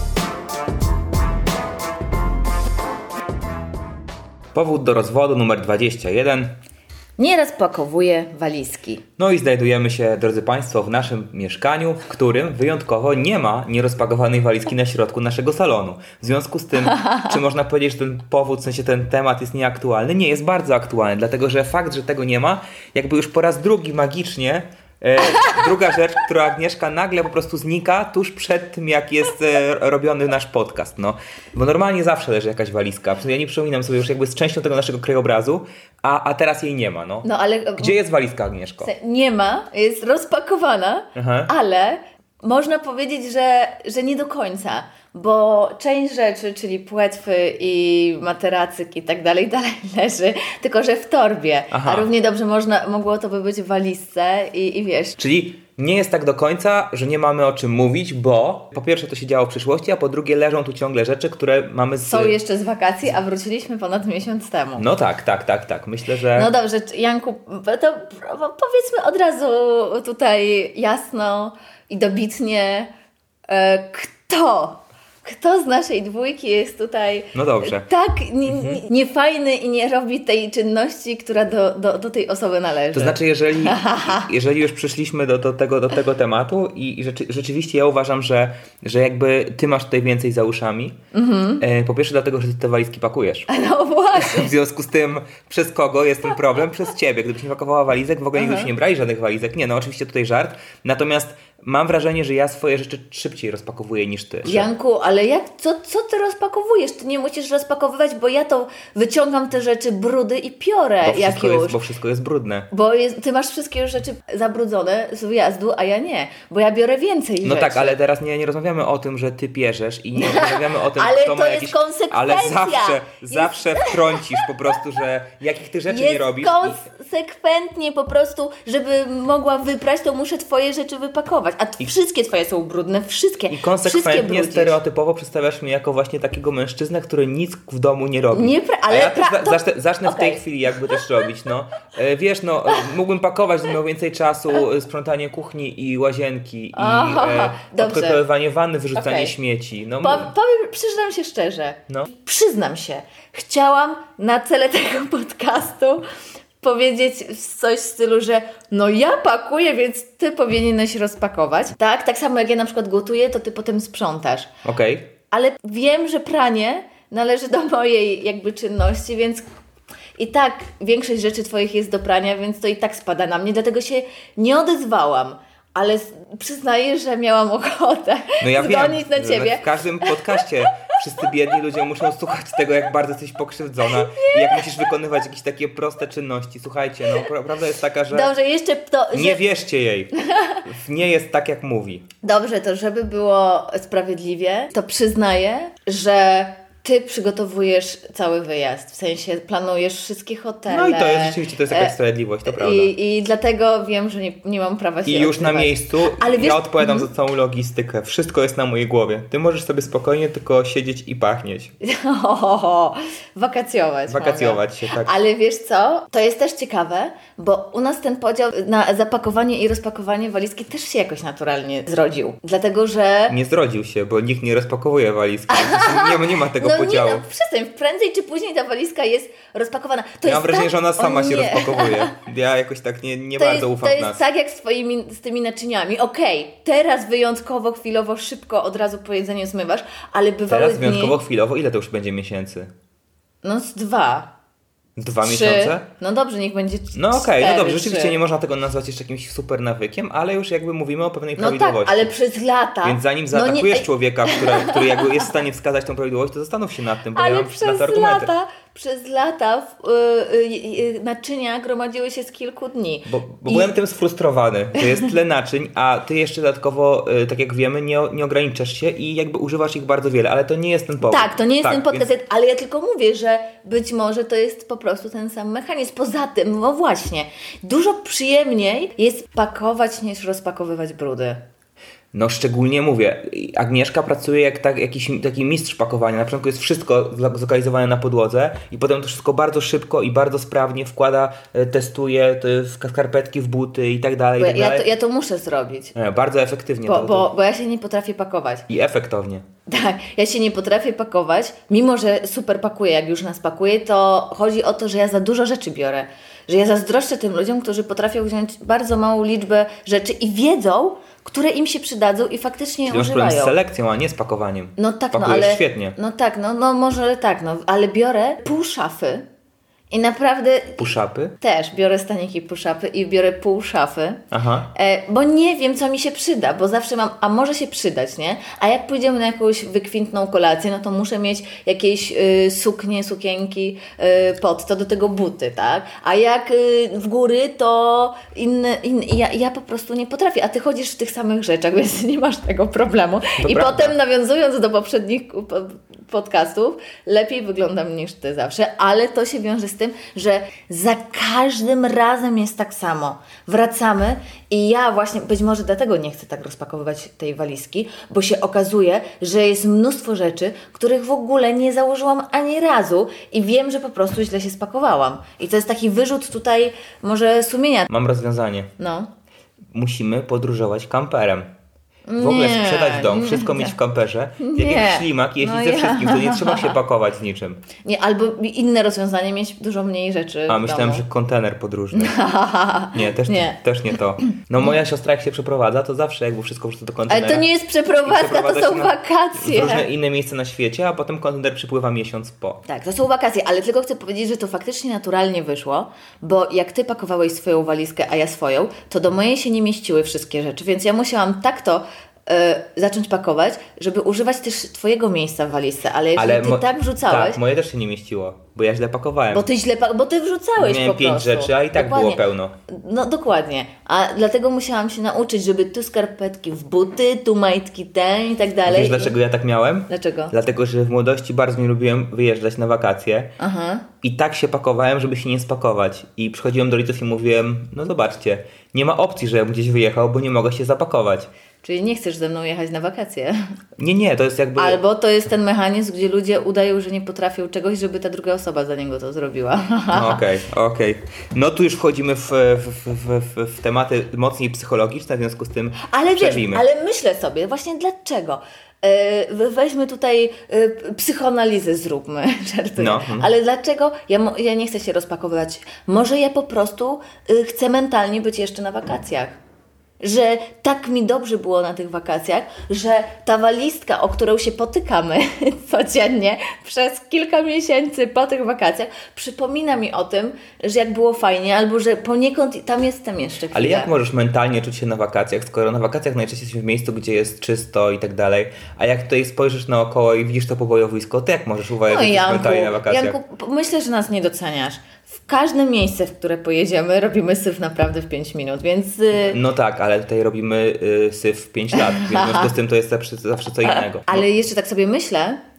Powód do rozwodu numer 21. Nie rozpakowuję walizki. No i znajdujemy się, drodzy Państwo, w naszym mieszkaniu, w którym wyjątkowo nie ma nierozpakowanej walizki na środku naszego salonu. W związku z tym, czy można powiedzieć, że ten powód, w sensie ten temat jest nieaktualny? Nie, jest bardzo aktualny, dlatego że fakt, że tego nie ma, jakby już po raz drugi magicznie. E, druga rzecz, która Agnieszka nagle po prostu znika tuż przed tym, jak jest e, robiony nasz podcast. No. Bo normalnie zawsze leży jakaś walizka. Ja nie przypominam sobie już jakby z częścią tego naszego krajobrazu, a, a teraz jej nie ma. No. No ale Gdzie jest walizka, Agnieszko? Se- nie ma, jest rozpakowana, Aha. ale można powiedzieć, że, że nie do końca, bo część rzeczy, czyli płetwy i materacyk i tak dalej, dalej leży, tylko że w torbie. Aha. A równie dobrze można, mogło to by być w walizce i, i wiesz. Czyli nie jest tak do końca, że nie mamy o czym mówić, bo po pierwsze to się działo w przyszłości, a po drugie leżą tu ciągle rzeczy, które mamy z... Są jeszcze z wakacji, a wróciliśmy ponad miesiąc temu. No tak, tak, tak, tak. Myślę, że... No dobrze, czy- Janku, to pro- powiedzmy od razu tutaj jasno i dobitnie, e, kto, kto z naszej dwójki jest tutaj No dobrze. Mhm. tak ni- ni- niefajny i nie robi tej czynności, która do, do, do tej osoby należy. To znaczy, jeżeli, jeżeli już przyszliśmy do, do, tego, do tego tematu i, i rzeczy, rzeczywiście ja uważam, że, że jakby ty masz tutaj więcej za uszami. Mhm. E, po pierwsze dlatego, że ty te walizki pakujesz. No właśnie. W związku z tym, przez kogo jest ten problem? Przez ciebie. Gdybyś nie pakowała walizek, w ogóle nigdy się nie brali żadnych walizek. Nie, no oczywiście tutaj żart. Natomiast mam wrażenie, że ja swoje rzeczy szybciej rozpakowuję niż ty. Janku, ale jak, co, co ty rozpakowujesz? Ty nie musisz rozpakowywać, bo ja to wyciągam te rzeczy brudy i piorę, bo, jak wszystko już. jest, bo wszystko jest brudne. Bo jest, ty masz wszystkie już rzeczy zabrudzone z wyjazdu, a ja nie, bo ja biorę więcej No rzeczy. tak, ale teraz nie, nie rozmawiamy o tym, że ty pierzesz i nie rozmawiamy o tym, Ale kto ma to jest jakiś... konsekwencja. Ale zawsze, Jest- zawsze wtrącisz po prostu, że jakich ty rzeczy Jest nie robisz. i- konsekwentnie po prostu, żeby mogła wyprać, to muszę twoje rzeczy wypakować. A t- wszystkie twoje są brudne, wszystkie. I wszystkie konsekwentnie, brudzisz. stereotypowo przedstawiasz mnie jako właśnie takiego mężczyznę, który nic w domu nie robi. Nie pra- ale A ja też pra- za- to- zacznę, zacznę w tej okej. chwili jakby też robić, no. E, wiesz, no, e, mógłbym pakować, gdybym miał więcej czasu, e, sprzątanie kuchni i łazienki, i Aha, e, dobrze. odkotowywanie wanny, wyrzucanie Okej. śmieci. No, Po, m- powiem, przyznam się szczerze. No. Przyznam się, chciałam na cele tego podcastu powiedzieć coś w stylu, że no ja pakuję, więc ty powinieneś rozpakować. Tak, tak samo jak ja na przykład gotuję, to ty potem sprzątasz. Okej. Ale wiem, że pranie należy do mojej jakby czynności, więc i tak większość rzeczy Twoich jest do prania, więc to i tak spada na mnie, dlatego się nie odezwałam. Ale s- przyznaję, że miałam ochotę No ja zgonić wiem, na że Ciebie. W każdym podcaście wszyscy biedni ludzie muszą słuchać tego, jak bardzo jesteś pokrzywdzona i jak musisz wykonywać jakieś takie proste czynności. Słuchajcie, no pra- prawda jest taka, że Dobrze, jeszcze to... Że... nie wierzcie jej. Nie jest tak, jak mówi. Dobrze, to żeby było sprawiedliwie, to przyznaję, że Ty przygotowujesz cały wyjazd, w sensie planujesz wszystkie hotele. No i to jest rzeczywiście, to jest jakaś E, sprawiedliwość, to prawda. I, I, I dlatego wiem, że nie, nie mam prawa się już na odzywać. miejscu Ale wiesz- Mhm. ja odpowiadam za całą logistykę. Wszystko jest na mojej głowie. Ty możesz sobie spokojnie tylko siedzieć i pachnieć. Ho, ho, ho. Wakacjować. Wakacjować mogę. się, tak. Ale wiesz co? To jest też ciekawe, bo u nas ten podział na zapakowanie i rozpakowanie walizki też się jakoś naturalnie zrodził. Dlatego, że. Nie zrodził się, bo nikt nie rozpakowuje walizki. Nie, nie ma tego no podziału. nie, no przestań, prędzej czy później ta walizka jest rozpakowana. To Ja jest mam wrażenie, tak... że ona o sama się nie. rozpakowuje. Ja jakoś tak nie, nie bardzo jest, ufam To w jest nas. tak jak z, twoimi, z tymi naczyniami. Okej, teraz wyjątkowo, chwilowo, szybko od razu po jedzeniu zmywasz, ale bywały Teraz dni... wyjątkowo chwilowo, ile to już będzie miesięcy? No z dwa. Dwa trzy. miesiące? No dobrze, niech będzie c- No okej, cztery, no dobrze, rzeczywiście trzy. nie można tego nazwać jeszcze jakimś super nawykiem, ale już jakby mówimy o pewnej No tak, prawidłowości. ale przez lata. Więc zanim No nie- zaatakujesz człowieka, który, który jakby jest w stanie wskazać tą prawidłowość, to zastanów się nad tym, bo ja Ale mam na to przez argumenty. lata przez lata w, y, y, y, naczynia gromadziły się z kilku dni. Bo, bo I- byłem tym sfrustrowany, że jest tyle naczyń, a ty jeszcze dodatkowo, y, tak jak wiemy, nie, nie ograniczasz się i jakby używasz ich bardzo wiele, ale to nie jest ten powód. Tak, to nie jest ten podcast, więc ale ja tylko mówię, że być może to jest po prostu ten sam mechanizm. Poza tym, no właśnie, dużo przyjemniej jest pakować niż rozpakowywać brudy. No szczególnie mówię, Agnieszka pracuje jak tak, jakiś taki mistrz pakowania. Na początku jest wszystko zlo- zlokalizowane na podłodze i potem to wszystko bardzo szybko i bardzo sprawnie wkłada, y, testuje to w skarpetki, w buty i tak dalej. Bo I ja, tak ja, to, dalej. ja to muszę zrobić, E, Bardzo efektywnie bo, to, to. bo, bo ja się nie potrafię pakować. i efektownie. Tak, ja się nie potrafię pakować, mimo że super pakuję, jak już nas pakuję, to chodzi o to, że ja za dużo rzeczy biorę. Że ja zazdroszczę tym ludziom, którzy potrafią wziąć bardzo małą liczbę rzeczy i wiedzą, które im się przydadzą i faktycznie je Czyli masz problem z używają. selekcją, a nie z pakowaniem. No tak, no Pakujesz ale. świetnie. No tak, no, no może tak, no ale biorę pół szafy i naprawdę Puszapy? też biorę staniki pół szafy i biorę pół szafy. Aha. E, bo nie wiem, co mi się przyda, bo zawsze mam, a może się przydać, nie? A jak pójdziemy na jakąś wykwintną kolację, no to muszę mieć jakieś y, suknie, sukienki y, pod to, do tego buty, tak? A jak y, w góry, to inne, inne ja, ja po prostu nie potrafię, a ty chodzisz w tych samych rzeczach, więc nie masz tego problemu. To I prawda. potem nawiązując do poprzednich ku- po- podcastów, lepiej wyglądam niż ty zawsze, ale to się wiąże z tym, że za każdym razem jest tak samo. Wracamy i ja właśnie, być może dlatego nie chcę tak rozpakowywać tej walizki, bo się okazuje, że jest mnóstwo rzeczy, których w ogóle nie założyłam ani razu i wiem, że po prostu źle się spakowałam. I to jest taki wyrzut tutaj może sumienia. Mam rozwiązanie. No. Musimy podróżować kamperem. W ogóle Nie, sprzedać dom, nie. wszystko mieć w kamperze, jak Nie. jakiś ślimak i jeździć No ze ja. wszystkim, to nie trzeba się pakować z niczym. Nie, albo inne rozwiązanie, mieć dużo mniej rzeczy. A w myślałem, domu. No, że kontener podróżny. Nie, też nie. Nie. też nie to. No moja siostra jak się przeprowadza, to zawsze jakby wszystko wrzuca do Ale kontenera. to nie jest przeprowadzka, to Przeprowadza się są na- W wakacje. różne inne miejsca na świecie, a potem kontener przypływa miesiąc po. Tak, to są wakacje, ale tylko chcę powiedzieć, że to faktycznie naturalnie wyszło, bo jak ty pakowałeś swoją walizkę, a ja swoją, to do mojej się nie mieściły wszystkie rzeczy, więc ja musiałam tak to e, zacząć pakować, żeby używać też twojego miejsca w walizce, ale jeżeli ty mo- tak wrzucałeś, Tak, moje też się nie mieściło, bo ja źle pakowałem. bo ty źle, pa- bo ty wrzucałeś Miałem po pięć prostu. rzeczy, a i tak Dokładnie. było pełno. No dokładnie, a dlatego musiałam się nauczyć, żeby tu skarpetki w buty, tu majtki ten i tak dalej. Wiesz dlaczego ja tak miałem? Dlaczego? Dlatego, że w młodości bardzo nie lubiłem wyjeżdżać na wakacje Aha. i tak się pakowałem, żeby się nie spakować. I przychodziłem do rodziców i mówiłem, no zobaczcie, nie ma opcji, żebym gdzieś wyjechał, bo nie mogę się zapakować. Czyli nie chcesz ze mną jechać na wakacje. Nie, nie, to jest jakby... Albo to jest ten mechanizm, gdzie ludzie udają, że nie potrafią czegoś, żeby ta druga osoba za niego to zrobiła. No, Okej, okej. No tu już wchodzimy w, w, w, w, w tematy mocniej psychologiczne, w związku z tym Ale wiesz, przerwijmy. ale myślę sobie, właśnie dlaczego? E, we- Weźmy tutaj e, p- psychoanalizę, zróbmy, żartuję. No. Ale dlaczego? Ja, mo- ja nie chcę się rozpakowywać. Może ja po prostu y, chcę mentalnie być jeszcze na wakacjach. Że tak mi dobrze było na tych wakacjach, że ta walizka, o którą się potykamy codziennie przez kilka miesięcy po tych wakacjach, przypomina mi o tym, że jak było fajnie, albo że poniekąd tam jestem jeszcze. Ale chwilę. jak możesz mentalnie czuć się na wakacjach, skoro na wakacjach najczęściej jesteś w miejscu, gdzie jest czysto i tak dalej, a jak tutaj spojrzysz naokoło i widzisz to pobojowisko, to jak możesz uważać, No że i jesteś mentalnie na Janku, wakacjach? Janku, p- myślę, że nas nie doceniasz. W każdym miejsce, w które pojedziemy, robimy syf naprawdę w 5 minut, więc y, No tak, ale tutaj robimy y, syf 5 lat, więc w związku z tym to jest zawsze, zawsze co innego. Ale jeszcze tak sobie myślę,